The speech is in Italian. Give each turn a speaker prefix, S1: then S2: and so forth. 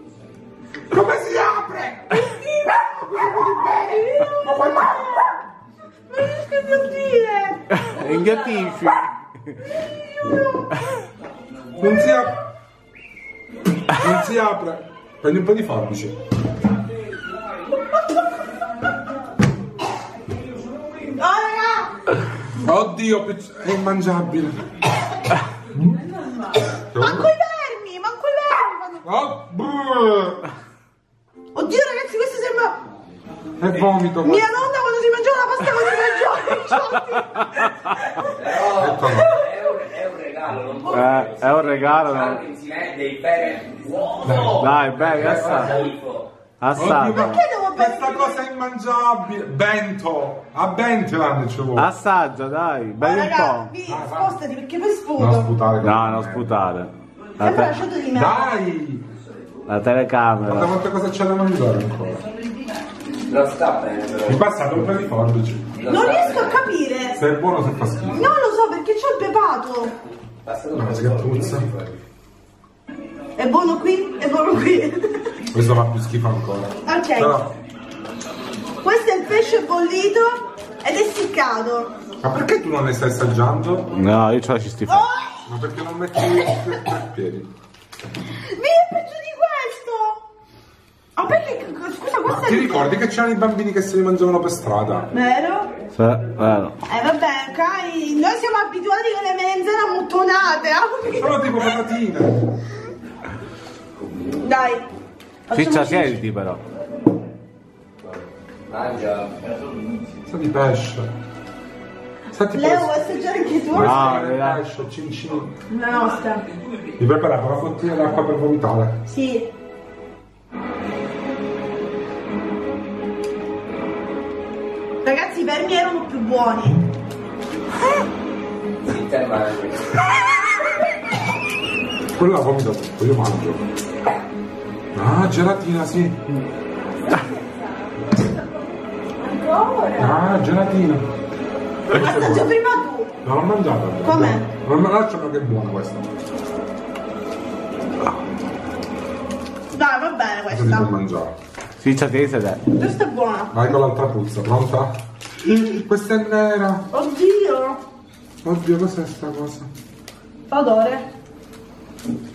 S1: Come si apre? Ma poi
S2: Non riesco a dire.
S3: Inghiottisci.
S1: Non si apre. Non si apre. Prendi un po' di forbici. Oddio, pezz- è immangiabile.
S2: Manco i vermi, manco i vermi.
S1: Oh, brr.
S2: Oddio ragazzi, questo sembra...
S1: È vomito.
S2: Mia nonna quando si mangiava la pasta con i fagioli.
S1: No.
S4: È un, è un regalo, non può
S3: Eh, è un regalo. no?
S4: Devi bere buono.
S3: Dai, bevi,
S4: Guarda,
S3: assaggia.
S1: Oddio,
S3: Assaggia.
S1: ma
S2: Perché devo
S1: questa cosa è immangiabile. Bento. A Benteland ci vuole.
S3: Assaggia, dai. Bevi un po'.
S2: vi spostati perché poi sputo.
S1: Non sputare.
S3: No, non sputare. La,
S2: Sembra
S3: te-
S2: lasciato di me.
S1: Dai.
S3: la
S1: Guarda
S3: telecamera.
S1: quante cose c'è da mangiare ancora.
S4: Non sta bene però.
S1: Mi passate un po' di forbici.
S2: Non riesco a capire.
S1: Se è buono se fa schifo.
S2: Non lo so perché c'ho il pepato.
S4: Basta un
S1: No, si
S4: di
S1: puzza.
S2: È buono qui, è buono qui.
S1: Questo fa più schifo ancora.
S2: Ok.
S1: Però,
S2: pesce bollito ed è essiccato.
S1: ma perché tu non ne stai assaggiando?
S3: No, io ce la ci sti
S2: Oh.
S1: Ma perché non metti i piedi?
S2: mi è peggio di questo. Ma perché, scusa, questo è
S1: Ti ricordi che c'erano i bambini che se li mangiavano per strada?
S2: Vero?
S3: Sì, vero.
S2: Eh vabbè, ok? Noi siamo abituati con le melanzane ammutonate. ah.
S1: Sono tipo patatine.
S2: Dai.
S3: Ciccia siediti però.
S4: Mangia.
S1: Sa di pesce. Sa tipo
S2: Leo, vuoi assaggiare anche tu?
S3: No,
S1: di
S3: dai.
S1: pesce, cin cin.
S2: La nostra.
S1: Mi prepara una bottiglia d'acqua per vomitare.
S2: Sì. Ragazzi, i vermi erano più buoni.
S4: Zitta e mangi.
S1: Quello la vomita tutto, io mangio. Ah, gelatina, sì.
S2: Ancora?
S1: Ah, gelatina.
S2: Assaggia prima tu.
S1: Non l'ho mangiata.
S2: Com'è?
S1: Non me la lascio che è buona questa.
S2: Dai, va bene
S1: Questa può
S2: questa.
S1: mangiare.
S3: Ciccia ti sedere.
S2: Questa è buona.
S1: Vai con l'altra puzza, pronta? Questa è nera.
S2: Oddio.
S1: Oddio, cos'è sta cosa?
S2: Fa odore.